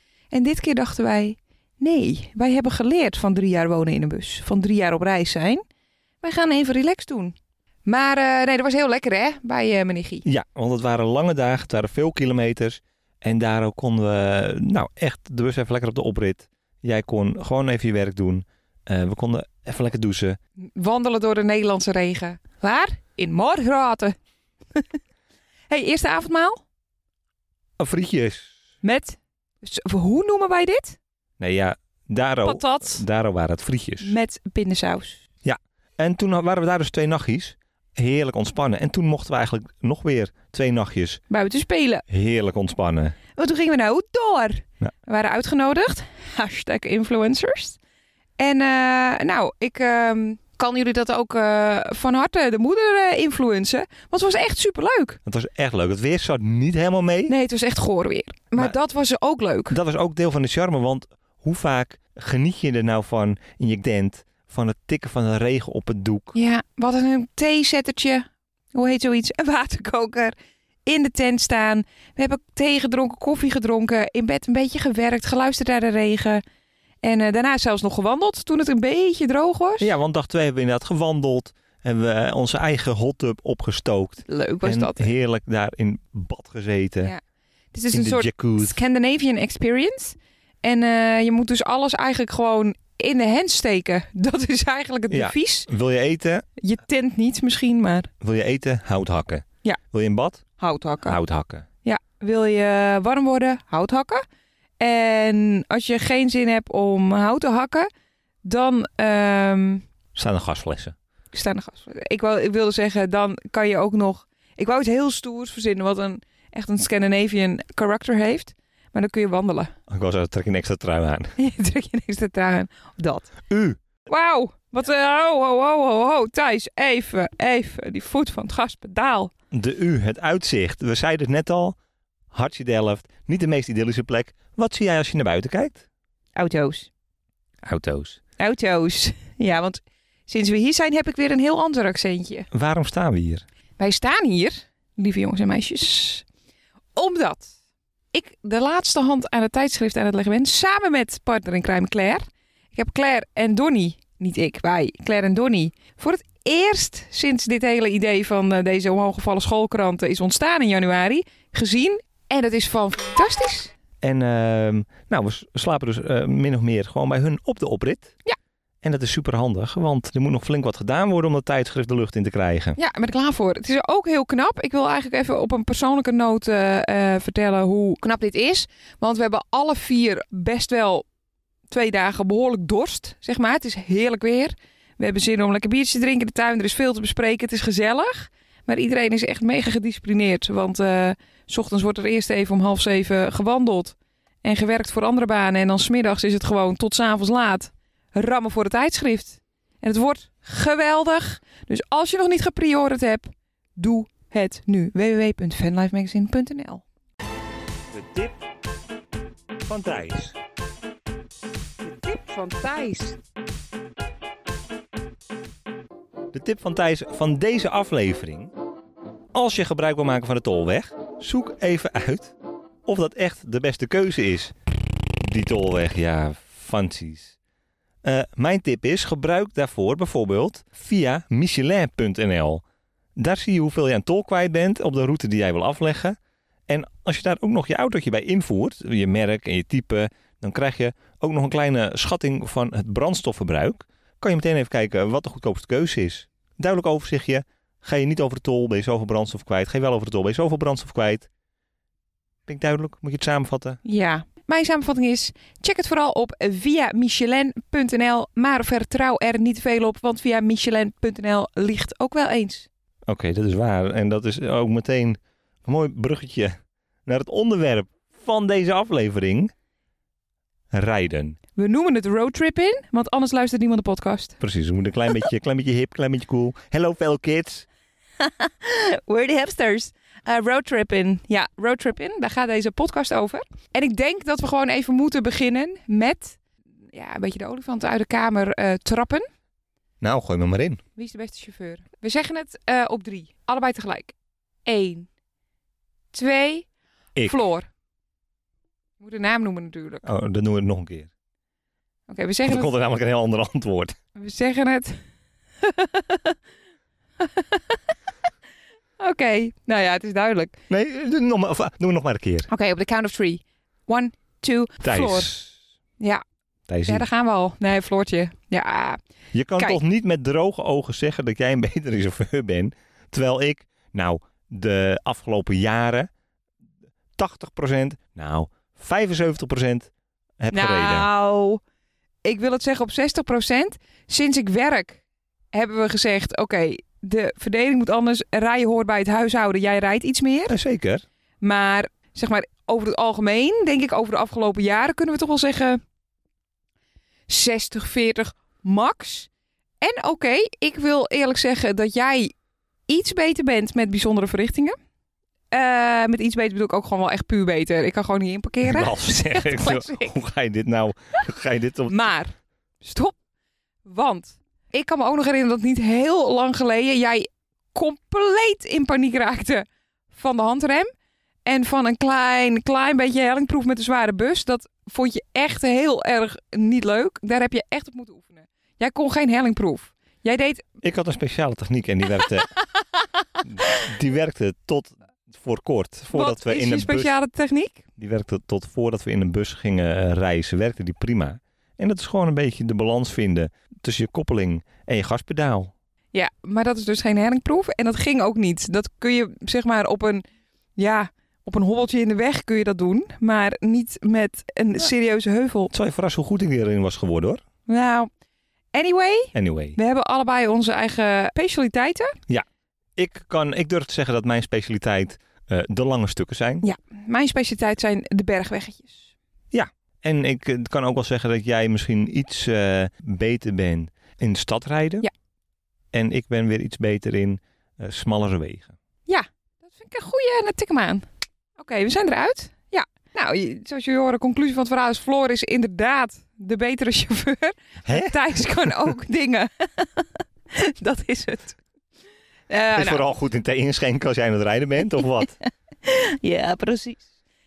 En dit keer dachten wij, nee, wij hebben geleerd van drie jaar wonen in een bus. Van drie jaar op reis zijn. Wij gaan even relax doen. Maar eh, nee, dat was heel lekker hè, bij eh, meneer Guy. Ja, want het waren lange dagen, het waren veel kilometers. En daardoor konden we, nou echt, de bus even lekker op de oprit. Jij kon gewoon even je werk doen. Eh, we konden even lekker douchen. Wandelen door de Nederlandse regen. Waar? In Margraten. hey, eerste avondmaal? Oh, frietjes. Met, s- hoe noemen wij dit? Nee ja, daarom, Patat daarom waren het frietjes. met pindasaus. En toen waren we daar dus twee nachtjes. Heerlijk ontspannen. En toen mochten we eigenlijk nog weer twee nachtjes Buiten spelen. heerlijk ontspannen. Want toen gingen we nou door. Ja. We waren uitgenodigd. Hashtag influencers. En eh, nou, ik ehm, kan jullie dat ook eh, van harte de moeder eh influencen. Want het was echt superleuk. Het was echt leuk. Het weer zat niet helemaal mee. Nee, het was echt goor weer. Maar, Maar- dat was ook leuk. Dat was ook deel van de charme, want hoe vaak geniet je er nou van in je tent? Van het tikken van de regen op het doek. Ja, wat een theezettertje. Hoe heet zoiets? Een waterkoker. In de tent staan. We hebben thee gedronken, koffie gedronken. In bed een beetje gewerkt, geluisterd naar de regen. En eh, daarna zelfs nog gewandeld toen het een beetje droog was. Ja, want dag twee hebben we inderdaad gewandeld. Hebben we eh, onze eigen hot tub opgestookt. Leuk was en dat. heerlijk daar in bad gezeten. Ja, Het is dus in een de soort jacuzzi. Scandinavian experience. En eh, je moet dus alles eigenlijk gewoon in de hand steken. Dat is eigenlijk het Ja. devies. Wil je eten? Je tent niet misschien, maar Wil je eten? Hout hakken. Ja. Wil je in bad? hout hakken. Hout hakken. Wil je warm worden? Hout hakken. En als je geen zin hebt om hout te hakken, dan ehm, Staan er gasflessen. Ik sta nog af. Ik, wou, ik wilde zeggen, dan kan je ook nog... Ik wou iets heel stoers verzinnen, wat een, echt een Scandinavian karakter heeft. Maar dan kun je wandelen. Ik was er trek een extra trui aan. je trek je niks te traan. Dat. U. Wauw, wat een ho, ho, ho, ho, ho, Thijs, even, even, die voet van het gaspedaal. De U. Het uitzicht. We zeiden het net al. Hartje Delft. Niet de meest idyllische plek. Wat zie jij als je naar buiten kijkt? Auto's. Auto's. Auto's. Ja, want sinds we hier zijn heb ik weer een heel ander accentje. Waarom staan we hier? Wij staan hier, lieve jongens en meisjes, omdat ik de laatste hand aan het tijdschrift aan het leggen ben, samen met partner in crime Claire. Ik heb Claire en Donnie, niet ik, wij, Claire en Donnie, voor het eerst sinds dit hele idee van eh, deze omhooggevallen schoolkranten is ontstaan in januari, gezien. En dat is van fantastisch. En ehm, nou, we s- slapen dus eh, min of meer gewoon bij hun op de oprit. Ja. En dat is super handig, want er moet nog flink wat gedaan worden om dat tijdschrift de lucht in te krijgen. Ja, ben ik klaar voor. Het is ook heel knap. Ik wil eigenlijk even op een persoonlijke noot eh, eh, vertellen hoe knap dit is. Want we hebben alle vier best wel twee dagen behoorlijk dorst, zeg maar. Het is heerlijk weer. We hebben zin om lekker biertje te drinken in de tuin. Er is veel te bespreken. Het is gezellig. Maar iedereen is echt mega gedisciplineerd. Want eh, s ochtends wordt er eerst even om half zeven gewandeld. En gewerkt voor andere banen. En dan smiddags is het gewoon tot 's avonds laat. Rammen voor het tijdschrift. En het wordt geweldig. Dus als je nog niet gepriorit hebt, doe het nu. www.fanlifemagazine.nl De tip van Thijs. Tip van Thijs. De tip van Thijs van deze aflevering. Als je gebruik wil maken van de tolweg, zoek even uit of dat echt de beste keuze is. Die tolweg, ja, fancies. Eh, mijn tip is, gebruik daarvoor bijvoorbeeld via michelin.nl. Daar zie je hoeveel je aan tol kwijt bent op de route die jij wil afleggen. En als je daar ook nog je autootje bij invoert, je merk en je type, dan krijg je ook nog een kleine schatting van het brandstofverbruik kan je meteen even kijken wat de goedkoopste keuze is. Duidelijk overzichtje. Ga je niet over de tol, ben je zoveel brandstof kwijt. Ga je wel over de tol, ben je zoveel brandstof kwijt. Ben ik duidelijk? Moet je het samenvatten? Ja. Mijn samenvatting is, check het vooral op via michelin.nl, maar vertrouw er niet veel op, want via michelin.nl ligt ook wel eens. Oké, dat is waar. En dat is ook meteen een mooi bruggetje naar het onderwerp van deze aflevering. Rijden. We noemen het roadtrip in, want anders luistert niemand de podcast. Precies, we moeten een klein beetje, klein beetje hip, klein beetje cool. Hello fellow kids. We're the hipsters. Eh, roadtrip in. Ja, roadtrip in. Daar gaat deze podcast over. En ik denk dat we gewoon even moeten beginnen met ja, een beetje de olifant uit de kamer eh, trappen. Nou, gooi me maar in. Wie is de beste chauffeur? We zeggen het eh, op drie. Allebei tegelijk. Eén. Twee. Ik. Floor. Ik moet de naam noemen natuurlijk. Oké, Oh, dan doen we het nog een keer. we Dan zeggen het. komt er namelijk een heel ander antwoord. We zeggen het. Oké, nou ja, het is duidelijk. Oké, Nee, doe nog maar, of, ah, doe nog maar een keer. op de count of three. One, two, floor. Thijs. Ja. Thijs, Ja, daar gaan we al. Nee, Floortje. Ja, je kan Kijk. toch niet met droge ogen zeggen dat jij een betere chauffeur bent. Terwijl ik, nou, de afgelopen jaren 80%, nou, 75% heb gereden. nou, ik wil het zeggen op 60%. Sinds ik werk hebben we gezegd, oké, de verdeling moet anders. Rijden hoort bij het huishouden, jij rijdt iets meer. Ja, zeker. Maar zeg maar, over het algemeen, denk ik over de afgelopen jaren, kunnen we toch wel zeggen 60, 40 max. En oké, ik wil eerlijk zeggen dat jij iets beter bent met bijzondere verrichtingen. Eh, met iets beter bedoel ik ook gewoon wel echt puur beter. Ik kan gewoon niet in parkeren. Ralf zegt, Echt classic. hoe ga je dit nou, hoe ga je dit op... Maar stop. Want ik kan me ook nog herinneren dat niet heel lang geleden jij compleet in paniek raakte van de handrem. En van een klein, klein beetje hellingproef met een zware bus. Dat vond je echt heel erg niet leuk. Daar heb je echt op moeten oefenen. Jij kon geen hellingproef. Jij deed Ik had een speciale techniek en die werkte, die werkte tot voor kort. Voordat wat we is in je een bus speciale techniek. Die werkte tot voordat we in een bus gingen eh, reizen, werkte die prima. En dat is gewoon een beetje de balans vinden tussen je koppeling en je gaspedaal. Ja, maar dat is dus geen hellingproef. En dat ging ook niet. Dat kun je zeg maar op een, ja, op een hobbeltje in de weg kun je dat doen. Maar niet met een serieuze heuvel. Het zal je verrassen hoe goed ik erin was geworden hoor. Nou, anyway. Anyway, We hebben allebei onze eigen specialiteiten. ik, kan, ik durf te zeggen dat mijn specialiteit eh, de lange stukken zijn. Mijn specialiteit zijn de bergweggetjes. En ik eh, kan ook wel zeggen dat jij misschien iets eh, beter bent in de stad rijden. Ja. En ik ben weer iets beter in eh, smallere wegen. Dat vind ik een goede. Nou, tik hem aan. Oké, we zijn eruit. Ja. Nou, je- zoals jullie horen, conclusie van het verhaal is... Floor is inderdaad de betere chauffeur. Hè? Thijs kan ook dingen. dat is het. Eh, is nou, vooral goed in thee inschenken als jij aan het rijden bent of wat? Ja, precies.